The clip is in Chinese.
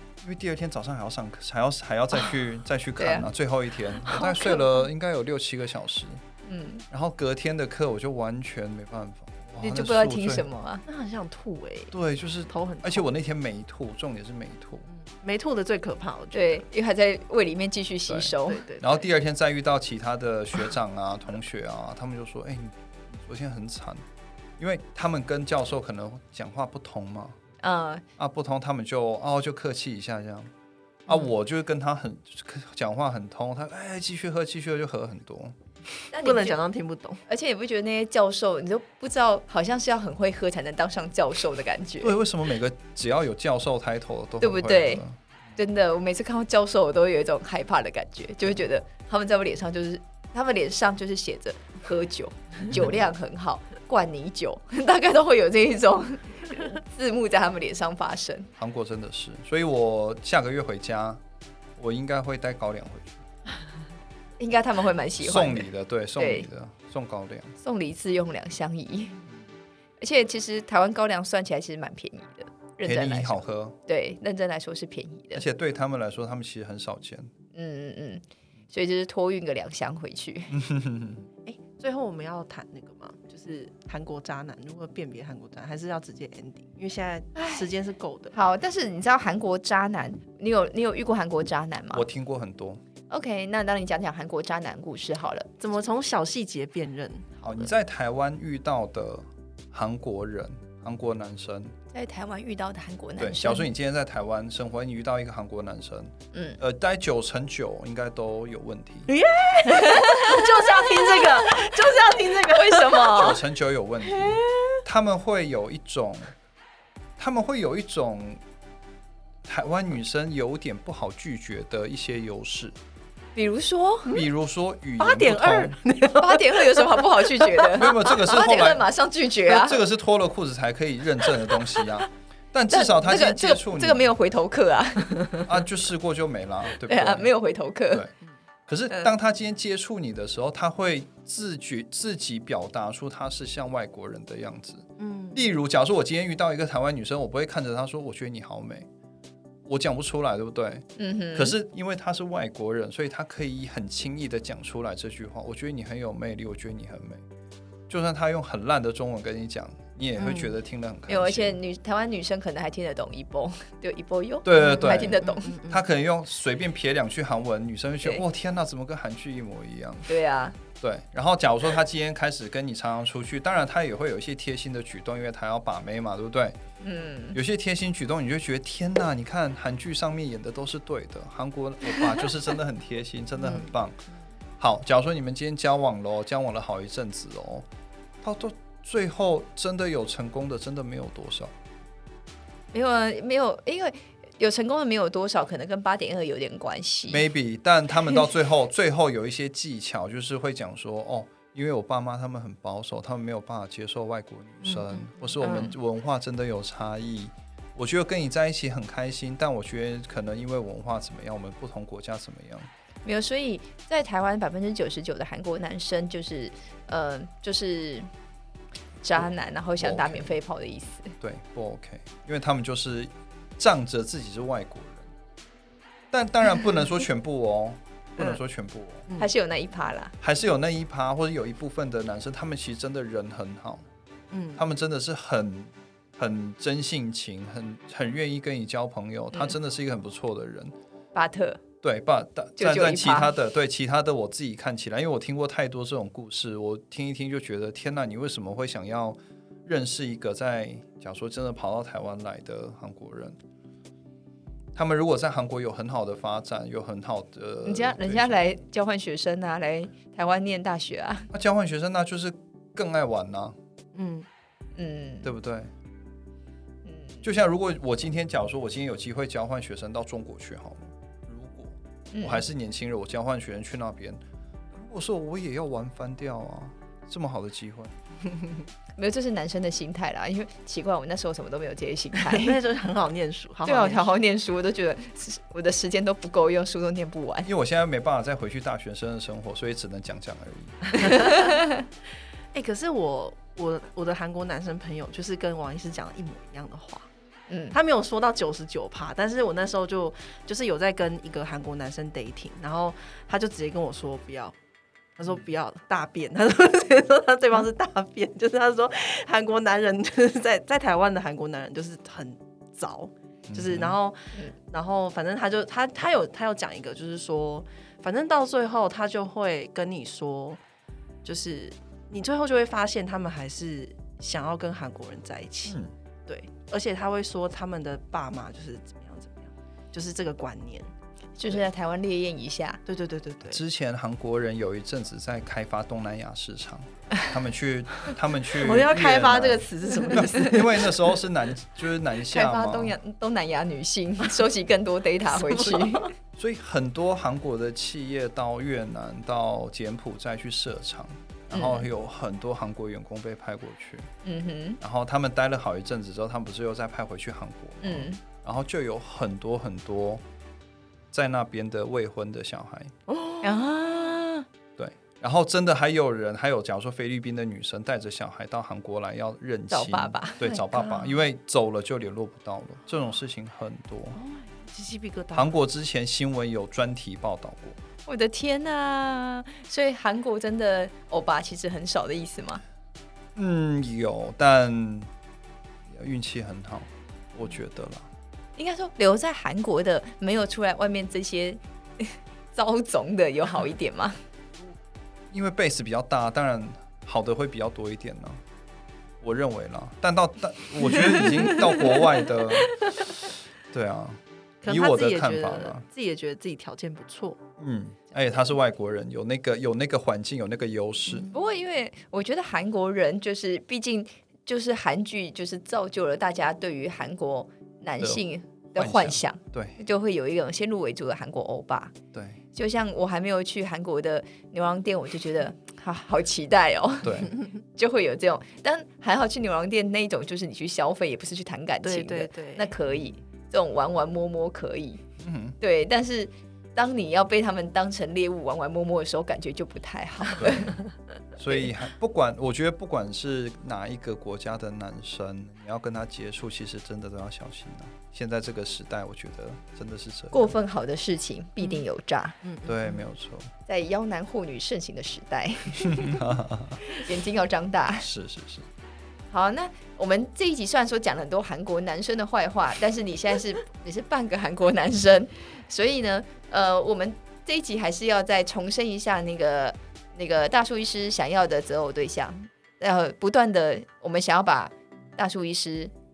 因为第二天早上还要上课，还要还要再去 再去对看啊啊，最后一天我大概睡了应该有六七个小时，嗯，然后隔天的课我就完全没办法，哇你那就不知道宿听醉什么啊。那很想吐哎、对，就是，头很痛，而且我那天没吐，重点是没吐，嗯没吐的最可怕，我觉对，因为还在胃里面继续吸对得。收对。对对， 然后第二天再遇到其他的学长啊、同学啊，他们就说：“哎、你昨天很惨，因为他们跟教授可能讲话不同嘛，嗯，啊不通，他们就哦就客气一下这样。啊，嗯我就是跟他很讲话很通，他哎继续喝继续喝就喝很多，那你不能觉假装听不懂。而且你不觉得那些教授，你都不知道，好像是要很会喝才能当上教授的感觉。对，为什么每个只要有教授抬头都很对不会对喝真的，我每次看到教授，我都有一种害怕的感觉，就会觉得他们在我脸上就是，他们脸上就是写着喝 酒，酒量很好，灌你酒，大概都会有这一种字幕在他们脸上发生。韩国真的是，所以我下个月回家，我应该会带高粱回去，应该他们会蛮喜欢送的，礼的，对，送礼的，送高粱。送礼自用两相宜。而且其实台湾高粱算起来其实蛮便宜的，认真便来宜好说，喝，对，认真来说是便宜的而。且对他们来说，他们其实很少见。嗯嗯嗯，所以就是托运个两箱回去。哎、最后我们要谈那个吗？就是韩国渣男如何辨别韩国渣男，还是要直接 ending？因为现在时间是够的。好，但是你知道韩国渣男，你有你有遇过韩国渣男吗我听过很多。 ？OK，那当你讲讲韩国渣男故事好了。怎么从小细节辨认？好，你在台湾遇到的韩国人、韩国男生，在台湾遇到的韩国男对，小顺，你今天在台湾生活，你遇到一个韩国男生，嗯，呃，大概九成九应该都有问 题，就是要听这个，就是要听这个。为什九么？成九有 问题，他们会有一种，他们会有一种台湾女生有点不好拒绝的一些优势，比如说比如说语言八点不二通， 八点会有什么好不好拒绝没有的？没有，这个是八后点会来马上拒绝那啊。这个是脱了裤子才可以认证的东西啊。但至少他这个先这接个触你，这个没有回头客啊，啊，就试过就没了，对不对对？啊，没有回头对嗯客。。可是当他今天接触你的时候，他会自觉自己表达出他是像外国人的样子。嗯，例如，假如说我今天遇到一个台湾女生，我不会看着她说“我觉得你好美”，我讲不出来，对不对？嗯哼，可是因为她是外国人，所以她可以很轻易的讲出来这句话。我觉得你很有魅力，我觉得你很美。就算她用很烂的中文跟你讲，你嗯也会觉得听得很开没心。有，而且女台湾女生可能还听得懂一波，就一波哟，对对嗯还听得对，懂。她可能用随便撇两句韩文，女生就觉得对哇天哪，怎么跟韩剧一模一样？对啊，对，然后假如说他今天开始跟你常常出去，当然他也会有一些贴心的举动，因为他要把妹嘛，对不对？嗯，有些贴心举动，你就觉得天哪！你看韩剧上面演的都是对的，韩国欧巴就是真的很贴心，真的很棒。好，假如说你们今天交往喽，交往了好一阵子哦，到到最后真的有成功的，真的没有多少。没有啊，没有，因为有成功的没有多少，可能跟八点二有点关系。 maybe，但他们到最后，最后有一些技巧，就是会讲说，哦，因为我爸妈他们很保守，他们没有办法接受外国女生，或是我们文化真的有差异。我觉得跟你在一起很开心，但我觉得可能因为文化怎么样，我们不同国家怎么样，没有，所以在台湾百分之九十九的韩国男生就是，呃，就是渣男，然后想打 OK 免费炮的意思。对，不 OK，因为他们就是仗着自己是外国人，但当然不能说全部哦，不能说全部哦，嗯还是有那一趴啦，还是有那一趴或者有一部分的男生，他们其实真的人很好，嗯他们真的是很很真性情，很很愿意跟你交朋嗯友，他真的是一个很不错的人。巴特。对，把但就但就但一其趴他的对其他的我自己看起来，因为我听过太多这种故事，我听一听就觉得天呐，你为什么会想要认识一个在假如说真的跑到台湾来的韩国人？他们如果在韩国有很好的发展，有很好的，人家人家来交换学生啊，来台湾念大学啊，那交换学生，那就是更爱玩啊呐、嗯。嗯，对不对？嗯，就像如果我今天假如说我今天有机会交换学生到中国去好了，如果嗯我还是年轻人，我交换学生去那边，如果说我也要玩翻掉啊，这么好的机会，没有，这是男生的心态啦。因为奇怪，我那时候什么都没有这些心态那就是很好念书，好对啊，好我念 好书。好念书，我都觉得我的时间都不够用，书都念不完。因为我现在没办法再回去大学生的生活，所以只能讲讲而已。哎、可是我我我的韩国男生朋友就是跟王医师讲的一模一样的话，嗯，他没有说到九十九趴，但是我那时候就就是有在跟一个韩国男生 dating，然后他就直接跟我说不要。他说不要大便，他说 直接说他对方是大便，就是他说韩国男人就是在在台湾的韩国男人就是很糟，就是嗯然后、嗯然后反正他就他他有他有讲一个，就是说反正到最后他就会跟你说，就是你最后就会发现他们还是想要跟韩国人在一起。嗯对，而且他会说他们的爸妈就是怎么样怎么样，就是这个观念。就是在台湾烈焰一下，对对对对对，之前韩国人有一阵子在开发东南亚市 场，他们去，他们去，我要开发这个，词是什么意思？因为那时候是南，就是南开下发嘛，东亚东南亚女性， 收集更多 data 回 去。所以很多韩国的企业到越南、到柬埔寨去设厂，然后有很多韩国员工被派过去，嗯哼，然后他们待了好一阵子之后，他们不是又再派回去韩国，嗯，然后就有很多很多在那边的未婚的小孩，啊，对，然后真的还有人，还有假如说菲律宾的女生带着小孩到韩国来要认亲，找爸爸，Oh 对，找爸爸，因为走了就联络不到了，这种事情很多。Oh 鸡鸡皮疙瘩。韩国之前新闻有专题报道过，我的天呐、所以韩国真的欧巴其实很少的意思吗？嗯，有，但运气很好，我觉得啦。应该说留在韩国的没有出来外面这些 遭总的有好一点吗？ 因为 base 比较大，当然好的会比较多一点呢、我认为啦。但到但我觉得已经到国外的， 对啊，可以能他我自的己也看觉法得啦，自己也觉得自己条件不错，嗯，而且他是外国人，有那个有那个环境，有那个优势，嗯不过，因为我觉得韩国人就是，毕竟就是韩剧，就是造就了大家对于韩国男性的幻想，对就会有一种先入为主的韩国欧巴。对就像我还没有去韩国的牛郎店，我就觉得好好期待哦，对，就会有这种。但还好去牛郎店那一种，就是你去消费，也不是去谈感情对的，对对，那 可以，这种玩玩摸摸可以，嗯，对。但是当你要被他们当成猎物玩玩摸摸的时候，感觉就不太好。对。所以还不管，我觉得不管是哪一个国家的男生，你要跟他接触，其实真的都要小心了、现在这个时代，我觉得真的是这样。 过分好的事情必定有诈。嗯，嗯对，没有错，在妖男护女盛行的时 代，眼睛要张大。是是是，好，那我们这一集虽然说讲了很多韩国男生的坏话，但是你现在是 你是半个韩国男生，所以呢，呃，我们这一集还是要再重申一下那个那个大树医师想要的择偶对象，呃，不断的我们想要把大树医师